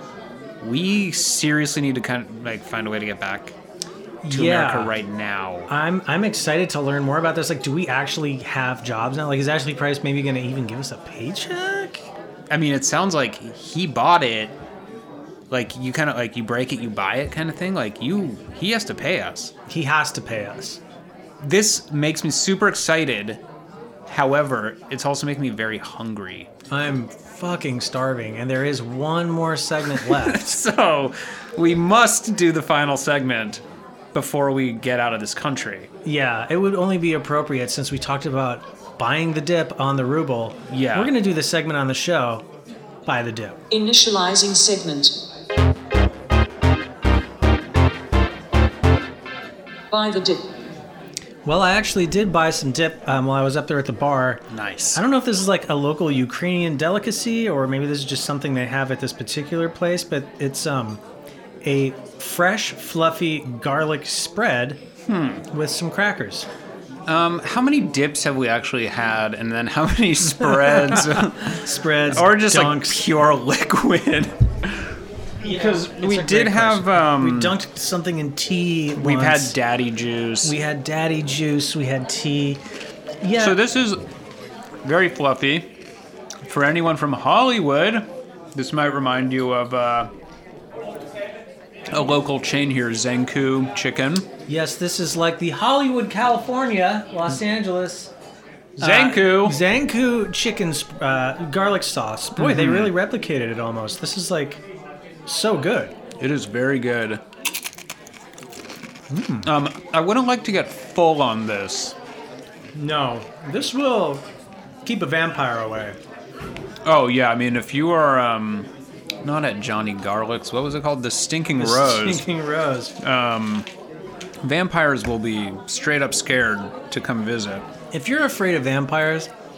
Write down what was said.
we seriously need to kind of like find a way to get back to yeah America right now. i'm i'm excited to learn more about this like do we actually have jobs now like is ashley price maybe gonna even give us a paycheck I mean, it sounds like he bought it. Like you kind of like you break it, you buy it, kind of thing. Like you, he has to pay us. he has to pay us This makes me super excited. However, it's also making me very hungry. i'm fucking starving and there is one more segment left So we must do the final segment before we get out of this country. Yeah, it would only be appropriate since we talked about buying the dip on the ruble. Yeah. We're going to do the segment on the show, Buy the Dip. Initializing segment. Buy the dip. Well, I actually did buy some dip um, while I was up there at the bar. Nice. I don't know if this is like a local Ukrainian delicacy or maybe this is just something they have at this particular place, but it's um a fresh, fluffy garlic spread Hmm. with some crackers. Um, how many dips have we actually had, and then how many spreads, Spreads or just like dunks. pure liquid? Because we did have um, we dunked something in tea. We've had once. daddy juice. we had daddy juice. We had tea. Yeah. so this is very fluffy. For anyone from Hollywood, this might remind you of uh, a local chain here, Zenku Chicken. yes, this is like the Hollywood, California, Los Angeles. Zanku. Uh, Zanku chicken sp- uh, garlic sauce. Boy, they really replicated it almost. This is like so good. It is very good. Um, I wouldn't like to get full on this. No, this will keep a vampire away. Oh yeah, I mean if you are um, not at Johnny Garlic's, what was it called? The Stinking Rose. Um, Stinking rose. Vampires will be straight up scared to come visit. If you're afraid of vampires,